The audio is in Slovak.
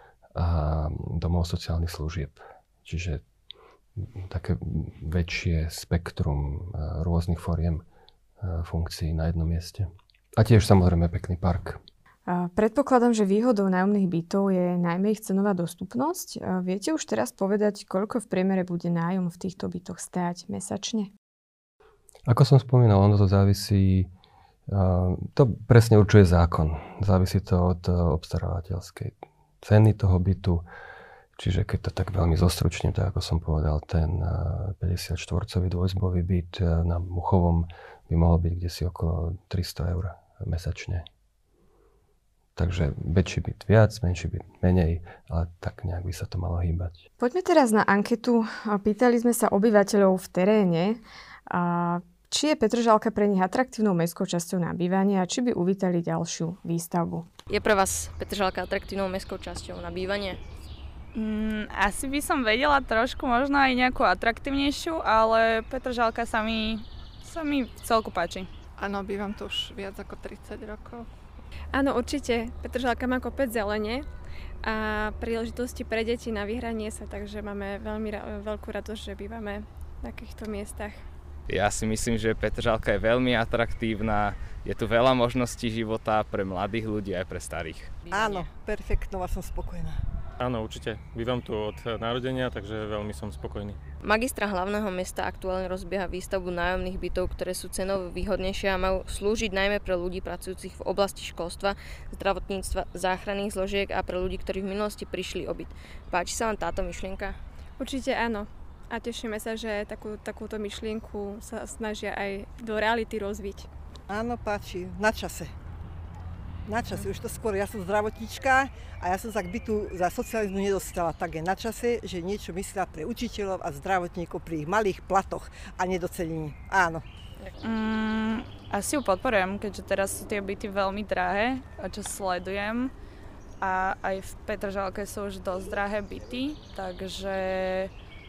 a domov sociálnych služieb. Čiže také väčšie spektrum e, rôznych foriem e, funkcií na jednom mieste. A tiež samozrejme pekný park. Predpokladám, že výhodou nájomných bytov je najmä ich cenová dostupnosť. A viete už teraz povedať, koľko v priemere bude nájom v týchto bytoch stáť mesačne? Ako som spomínal, ono to závisí, e, to presne určuje zákon. Závisí to od obstarávateľskej ceny toho bytu, Čiže keď to tak veľmi zostručne, tak ako som povedal, ten 54-cový dvojzbový byt e, na Muchovom by mohol byť kde si okolo 300 eur mesačne. Takže väčší byt viac, menší byt menej, ale tak nejak by sa to malo hýbať. Poďme teraz na anketu. Pýtali sme sa obyvateľov v teréne, či je Petržalka pre nich atraktívnou mestskou časťou na bývanie a či by uvítali ďalšiu výstavbu. Je pre vás Petržalka atraktívnou mestskou časťou na bývanie? Mm, asi by som vedela trošku možno aj nejakú atraktívnejšiu, ale Petržalka sa mi, sa mi v celku páči. Áno, bývam tu už viac ako 30 rokov. Áno, určite. Petržalka má kopec zelene a príležitosti pre deti na vyhranie sa, takže máme veľmi ra- veľkú radosť, že bývame v takýchto miestach. Ja si myslím, že Petržalka je veľmi atraktívna, je tu veľa možností života pre mladých ľudí aj pre starých. Áno, perfektno a som spokojná. Áno, určite. Bývam tu od narodenia, takže veľmi som spokojný. Magistra hlavného mesta aktuálne rozbieha výstavbu nájomných bytov, ktoré sú cenovo výhodnejšie a majú slúžiť najmä pre ľudí pracujúcich v oblasti školstva, zdravotníctva, záchranných zložiek a pre ľudí, ktorí v minulosti prišli o byt. Páči sa vám táto myšlienka? Určite áno. A tešíme sa, že takú, takúto myšlienku sa snažia aj do reality rozviť. Áno, páči. Na čase na čase, už to skôr, ja som zdravotníčka a ja som sa k bytu za socializmu nedostala, tak je na čase, že niečo myslia pre učiteľov a zdravotníkov pri ich malých platoch a nedocenení. Áno. Mm, asi ju podporujem, keďže teraz sú tie byty veľmi drahé, a čo sledujem. A aj v Petržalke sú už dosť drahé byty, takže